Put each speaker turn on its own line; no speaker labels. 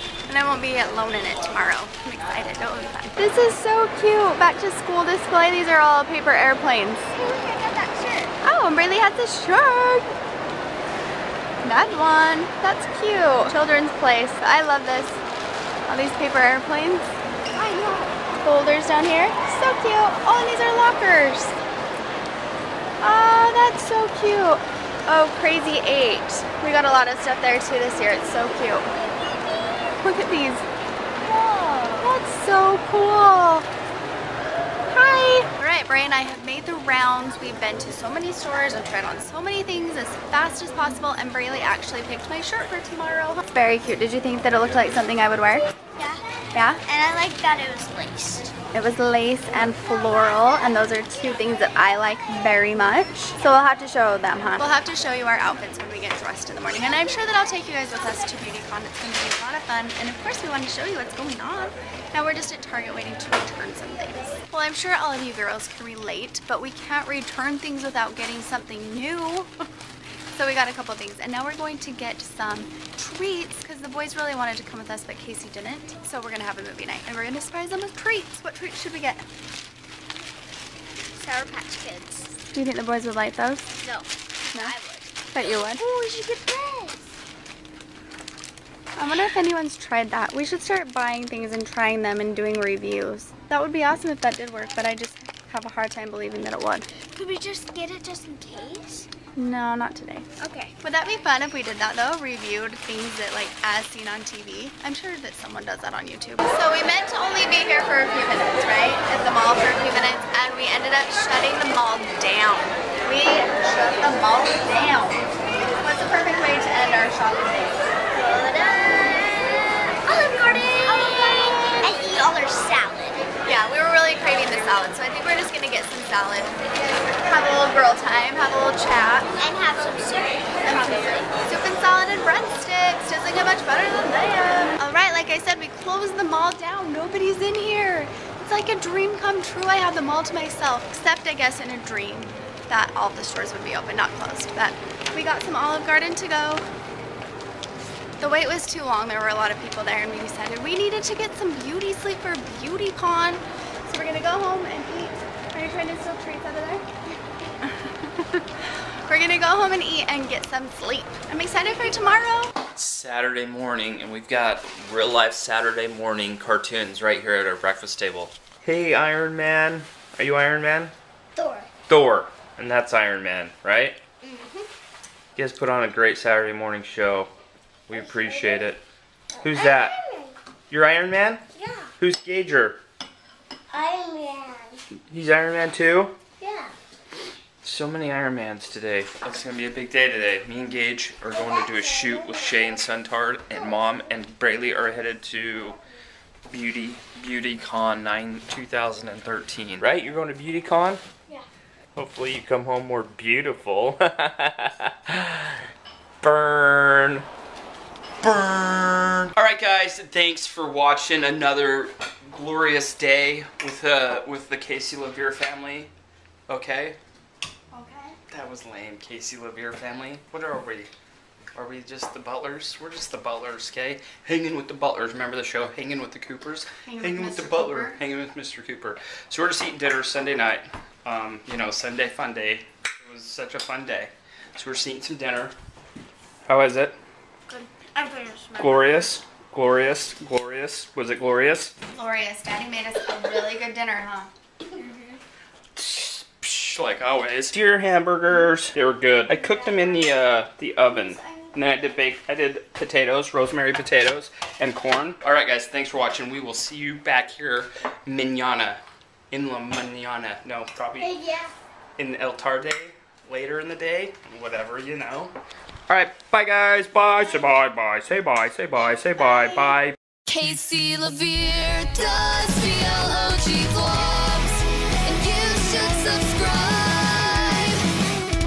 And I won't be alone in it tomorrow. I'm excited. That will be fun. This is so cute. Back to school display. These are all paper airplanes.
Hey, look, I got that shirt.
Oh, and Braylee has a shirt. That one. That's cute. Children's place. I love this. All these paper airplanes.
I know.
Folders down here. So cute. Oh, and these are lockers. Oh, that's so cute. Oh, Crazy 8. We got a lot of stuff there too this year. It's so cute. Look at these. That's so cool. Hi. All right, Bray and I have made the rounds. We've been to so many stores and tried on so many things as fast as possible. And Braylee actually picked my shirt for tomorrow. It's very cute. Did you think that it looked like something I would wear?
Yeah.
Yeah?
And I like that it was laced.
It was lace and floral, and those are two things that I like very much. So we'll have to show them, huh? We'll have to show you our outfits when we get dressed in the morning, and I'm sure that I'll take you guys with us to BeautyCon. It's going to be a lot of fun, and of course we want to show you what's going on. Now we're just at Target waiting to return some things. Well, I'm sure all of you girls can relate, but we can't return things without getting something new. So we got a couple things, and now we're going to get some treats because the boys really wanted to come with us, but Casey didn't. So we're gonna have a movie night, and we're gonna surprise them with treats. What treats should we get?
Sour Patch Kids.
Do you think the boys would like those?
No.
No?
I would.
Bet you would.
Oh, we should get this.
I wonder if anyone's tried that. We should start buying things and trying them and doing reviews. That would be awesome if that did work, but I just have a hard time believing that it would.
Could we just get it just in case?
No, not today.
Okay.
Would that be fun if we did that though? Reviewed things that like as seen on TV? I'm sure that someone does that on YouTube. So we meant to only be here for a few minutes, right? At the mall for a few minutes and we ended up shutting the mall down. We shut the mall down. What's the perfect way to end our shopping day?
Olive Garden. And eat all their salad.
Yeah, we were really craving the salad, so I think we're just gonna get some salad. Have a little girl time, have a little chat.
And have some soup.
Soup and salad and breadsticks. Doesn't get much better than that. All right, like I said, we closed the mall down. Nobody's in here. It's like a dream come true. I have the mall to myself, except I guess in a dream that all the stores would be open, not closed. But we got some Olive Garden to go. The wait was too long. There were a lot of people there, and we decided we needed to get some beauty sleep for BeautyCon. So we're gonna go home and eat. Are you trying to steal treats out of there? We're gonna go home and eat and get some sleep. I'm excited for tomorrow.
Saturday morning, and we've got real life Saturday morning cartoons right here at our breakfast table. Hey, Iron Man. Are you Iron Man?
Thor.
Thor. And that's Iron Man, right? Mm-hmm. You guys put on a great Saturday morning show. We appreciate it. Who's that? Iron You're Iron Man?
Yeah.
Who's Gager?
Iron Man.
He's Iron Man too?
Yeah.
So many Ironmans today. It's gonna be a big day today. Me and Gage are going to do a shoot with Shay and Sontard, and Mom and Braylee are headed to Beauty Beauty Con 9 2013. Right? You're going to Beauty Con?
Yeah.
Hopefully you come home more beautiful. Burn. Burn. All right, guys. Thanks for watching another glorious day with uh with the Casey LaVere family. Okay. That was lame, Casey LaVere family. What are we? Are we just the butlers? We're just the butlers, okay? Hanging with the butlers. Remember the show, Hanging with the Coopers?
Hanging with
the butler.
Cooper.
Hanging with Mr. Cooper. So we're just eating dinner Sunday night. Um, you know, Sunday fun day. It was such a fun day. So we're just eating some dinner. How is it?
Good. I'm finished.
Glorious. Glorious. Glorious. Was it glorious?
Glorious. Daddy made us a really good dinner, huh?
Psh, like always. Deer hamburgers. They were good. I cooked them in the uh, the oven. And then I did bake. I did potatoes, rosemary potatoes, and corn. All right, guys. Thanks for watching. We will see you back here, manana, in la manana. No, probably
Yeah.
in El Tarde later in the day. Whatever you know. All right. Bye, guys. Bye. Say bye. Bye. Say bye. Say bye. Say bye. Bye.
Casey LaVere does